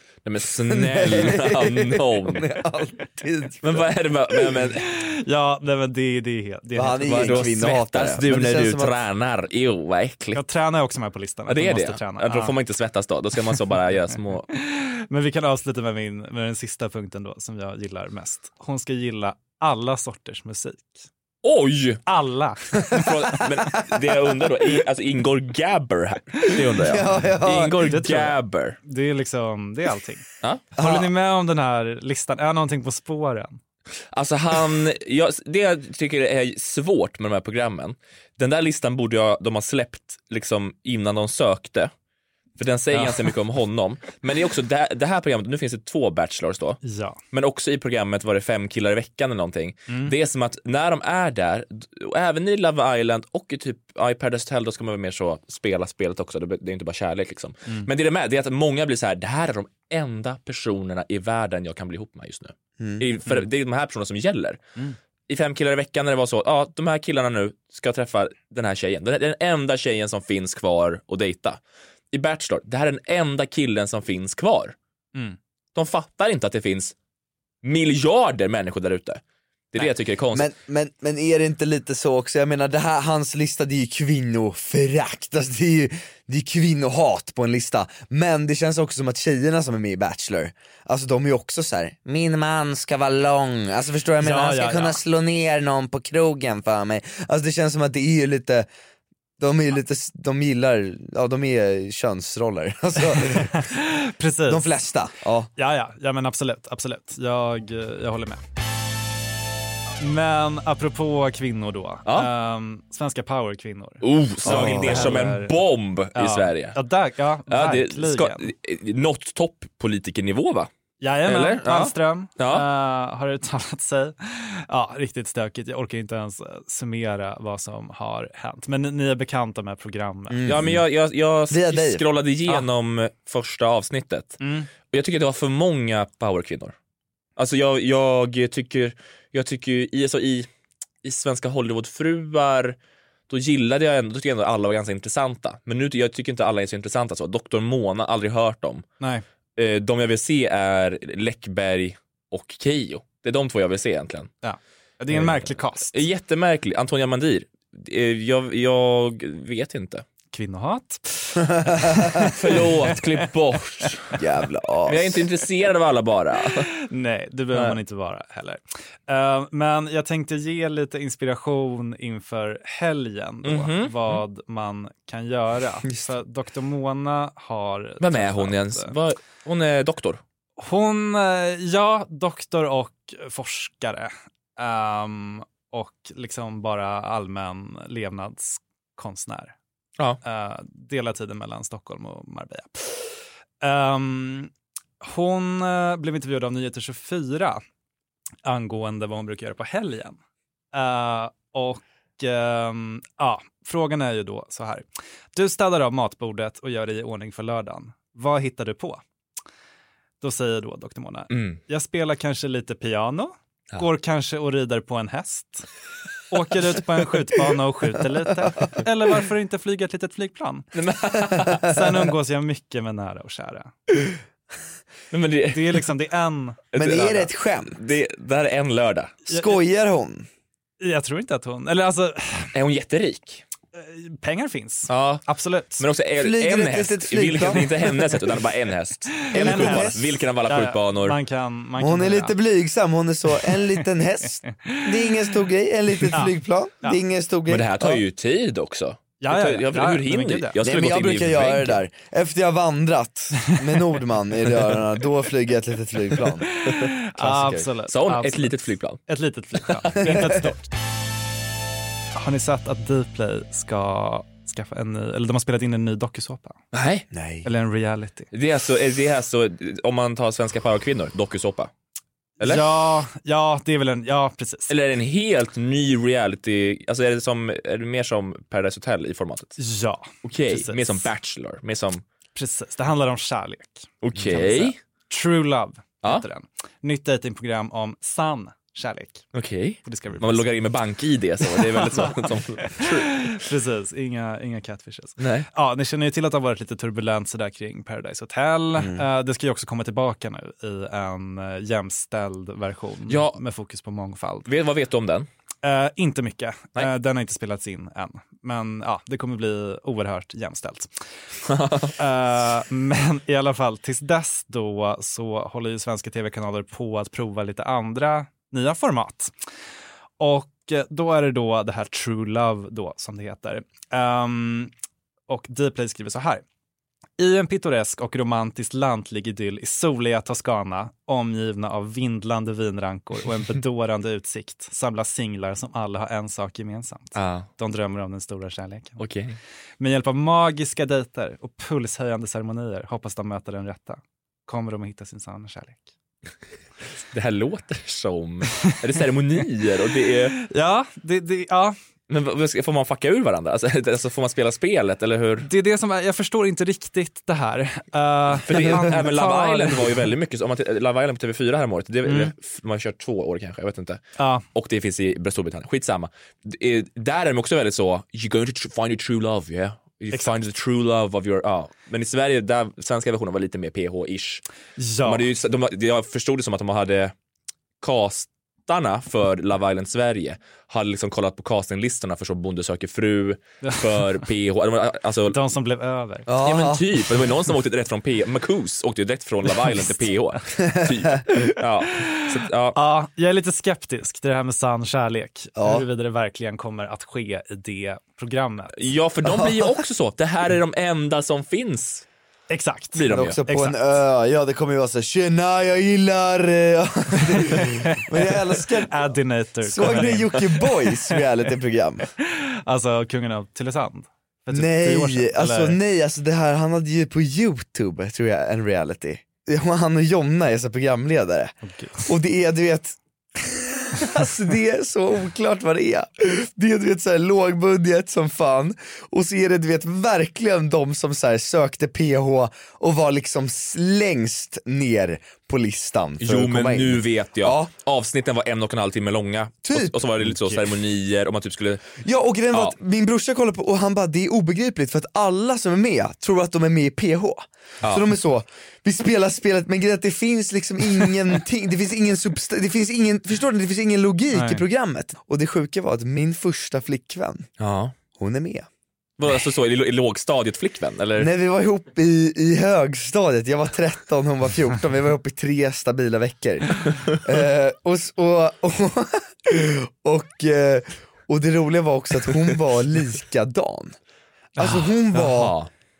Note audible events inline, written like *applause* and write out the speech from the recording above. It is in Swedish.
Nej men snälla Nej, nån. hon är Men vad är det med... Men, men, Ja, nej, men det, det är helt... Det *laughs* är Vad helt han är otroligt. ingen Då kvinnohatare. svettas du Men det när känns du som att- tränar. Jo, vad äckligt. Jag tränar är också med på listan. ja, att man det är måste det. Träna. Ja, då Ja. får man inte svettas då. Då ska man så *laughs* bara göra små... Men vi kan avsluta med, min, med den sista punkten då, som jag gillar mest. Hon ska gilla alla sorters musik. Oj! *laughs* Alla. Förlåt, Men det jag undrar då, i- alltså ingår Gabber här? Det undrar jag. *laughs* Ja, ja, ingår det tror jag. Gabber? Det är liksom, det är allting. Ja. Håller ni med om den här listan? Är någonting på spåren? Alltså han, jag, det jag tycker är svårt med de här programmen, den där listan borde jag, de ha släppt liksom innan de sökte. För den säger Ja. ganska mycket om honom. Men det är också det, det här programmet, nu finns det två Bachelors då. Ja. Men också i programmet var det fem killar i veckan eller någonting. Mm. Det är som att när de är där, och även i Love Island och i typ ja, i Paradise Hotel, då ska man vara mer så spela spelet också. Det det är inte bara kärlek liksom. Mm. Men det är med, det är att många blir så här, det här är de enda personerna i världen jag kan bli ihop med just nu. I, för det är de här personerna som gäller. Mm. I Fem killar i veckan när det var så, ja de här killarna nu ska träffa den här tjejen. Den, den enda tjejen som finns kvar att dejta. I Bachelor, det här är den enda killen som finns kvar. Mm. De fattar inte att det finns miljarder människor där ute. Det är det jag tycker är konstigt. Men, men, men är det inte lite så också, jag menar det här, hans lista det är ju kvinnoförakt, alltså, det, är ju, det är kvinnohat på en lista. Men det känns också som att tjejerna som är med i Bachelor, alltså de är ju också så här. min man ska vara lång, alltså förstår du vad jag menar? Ja, Han ska ja, kunna ja. slå ner någon på krogen för mig. Alltså det känns som att det är ju lite de är ju lite, de gillar, ja de är könsroller. *laughs* Alltså, Precis. De flesta. *laughs* Ja. Ja, ja, ja men absolut, absolut. Jag, eh, jag håller med. Men apropå kvinnor då, ehm, svenska powerkvinnor. Oh, slagit Ja, ner det som här en är- bomb i Ja. Sverige. Ja, där, ja, Ja, det verkligen. ska, något toppolitikernivå va? Jajamän, Eller? Ja. Wallström eh, har uttalat sig. Ja, riktigt stökigt. Jag orkar inte ens eh, summera vad som har hänt. Men ni, ni är bekanta med programmet. Ja, men jag, jag, jag Via dig. scrollade igenom eh, första avsnittet Mm. och jag tycker det var för många powerkvinnor. Alltså jag, jag tycker, jag tycker ju i, alltså i, i svenska Hollywoodfruar då gillade jag ändå, då tycker jag ändå att alla var ganska intressanta. Men nu ty- jag tycker inte alla är så intressanta så. Doktor Mona, aldrig hört om. Nej. Eh, de jag vill se är Läckberg och Keio. Det är de två jag vill se egentligen. Ja. Det är en märklig cast. Eh, Jättemärklig. Antonia Mandir. Eh, Jag, jag vet inte. Kvinnohat. Förlåt, klipp bort. Jävla as. Men jag är inte intresserad av alla bara. Nej, det behöver Nej. man inte vara heller. Eh, men jag tänkte ge lite inspiration inför helgen då, Mhm. vad man kan göra. För Dr. Mona har... Vem är hon ens? Vad- Hon är doktor. Hon, eh, ja, doktor och forskare. Ehm, och liksom bara allmän levnadskonstnär. Ja. Eh, delar tiden mellan Stockholm och Marbella. Ehm, hon eh, blev intervjuad av Nyheter 24 angående vad hon brukar göra på helgen. Eh, och ehm, ja, frågan är ju då så här. Du städar av matbordet och gör dig i ordning för lördagen. Vad hittar du på? Då säger då Dr. Mona, Mm. jag spelar kanske lite piano, går kanske och rider på en häst, åker ut på en skjutbana och skjuter lite, eller varför inte flyga ett *laughs* litet flygplan? Sen umgås jag mycket med nära och kära. men det... är liksom, det är en... Men är det ett skämt? Det, det här är en lördag. Skojar hon? Jag tror inte att hon, eller alltså... Är hon jätterik? Pengar finns, ja. absolut. Men också en, en häst, vilken, inte hennes häst utan bara en häst. En skjutbana, vilken av alla Ja, ja. skjutbanor. Man kan, man Hon kan är göra. lite blygsam, hon är så, en liten häst, det är ingen stor grej, en litet Ja. flygplan, Ja. det är ingen stor grej. Men det här tar Ja. ju tid också. Ja, Det tar- ja, ja. jag- Ja, Hur men hinner gud, ja. jag? skulle Nej, men gått jag in i brukar göra det väggen. där. Efter jag vandrat med *laughs* Nordman i öronen, då flyger jag ett litet flygplan. Klassiker. Absolut. Sa hon ett Alltså. absolut. litet flygplan? Ett *laughs* litet flygplan, inte ett stort. Har ni sett att Dplay ska skaffa en ny, eller de har spelat in en ny dokusåpa? Nej. Nej. Eller en reality. Det är alltså, är det är alltså om man tar Svenska powerkvinnor, dokusåpa. Eller? Ja, ja, det är väl en, ja precis. Eller är det en helt ny reality, alltså är det, som, är det mer som Paradise Hotel i formatet? Ja. Okej, precis. mer som Bachelor, mer som, Precis, det handlar om kärlek. Okej. kan man säga. True Love heter den. Nytt dejtingprogram om sann kärlek. okej. På Discovery Man Plus. loggar in med bank-id så, det är väldigt *laughs* så. Som, Precis, inga, inga catfishes. Nej. Ja, ni känner ju till att det har varit lite turbulent sådär kring Paradise Hotel. Mm. Eh, det ska ju också komma tillbaka nu i en uh, jämställd version Ja. med fokus på mångfald. Vet- vad vet du om den? Eh, inte mycket. Eh, den har inte spelats in än. Men ja, det kommer bli oerhört jämställt. Eh, men i alla fall, tills dess då så håller ju svenska tv-kanaler på att prova lite andra nya format. Och eh, då är det då det här True Love då, som det heter. Ehm, och Dplay skriver så här. I en pittoresk och romantiskt lantlig idyll i soliga Toscana, omgivna av vindlande vinrankor *laughs* och en bedårande utsikt, samlas singlar som alla har en sak gemensamt. Ja. De drömmer om den stora kärleken. Okej. Med hjälp av magiska dejter och pulshöjande ceremonier hoppas de möta den rätta. Kommer de att hitta sin sanna kärlek? Det här låter som, är det ceremonier och det är... Ja, det, det ja. Men vad- vad ska- får man fucka ur varandra? Alltså, *laughs* alltså får man spela spelet eller hur? Det är det som är, jag förstår inte riktigt det här. Eh, För det, antal- även Love Island var ju väldigt mycket, så- om man tittar- Love Island på TV4 häromåret, det, Mm. eller f- man har kört två år kanske, jag vet inte. Ja. Och det finns i Storbritannien, skitsamma. Det är- Där är de också väldigt så, you're going to tr- find your true love, yeah? You find the true love of your, ja. Men i Sverige, där svenska versionen var lite mer PH-ish. Ja. De hade ju, de, jag förstod det som att de hade castarna för Love Island Sverige hade liksom kollat på castinglistorna för så Bonde söker fru, för PH. det var, Alltså, De som blev över. Ja men typ, det var ju någon som åkte direkt från PH, Marcus åkte ju direkt från Love Island till PH. Typ. Ja. Så, att, ja. Ja, jag är lite skeptisk till det här med sann kärlek. Ja. Huruvida det verkligen kommer att ske i det programmet. ja för de blir ju också så, det här är de enda som finns. Exakt. Blir de Men ju. också På en ö, ja det kommer ju vara såhär “tjena jag gillar...” *laughs* eh, Men *laughs* jag älskar... Adinator. Såg ni Jocke Boys realityprogram? Alltså kungen av Tylösand. För typ tio år Nej, sedan, alltså eller? nej, alltså det här, han hade ju på youtube tror jag en reality. Ja, Han och Jonna är så programledare. Och det är du vet, *laughs* alltså det är så oklart vad det är. Det är du vet såhär lågbudget som fan och så är det du vet verkligen de som så här, sökte PH och var liksom s- längst ner på listan för Jo att komma men in. nu vet jag. Avsnitten var en och en halv timme långa. Typ. Och, och så var det lite så ceremonier och man typ skulle... Ja och grejen var Ja. att min brorsa kollade på och han bara det är obegripligt för att alla som är med tror att de är med i PH. Ja. Så de är så, vi spelar spelet men grejen är att det finns liksom ingenting, det finns ingen substans, det finns ingen, förstår du? Det finns ingen logik Nej. i programmet. Och det sjuka var att min första flickvän, Ja. hon är med. Vadå, Alltså så i, i lågstadiet flickvän eller? När vi var ihop i, i högstadiet, jag var 13 hon var 14, vi var ihop i tre stabila veckor. Eh, och, s- och, och, och, eh, och det roliga var också att hon var likadan. Alltså hon var,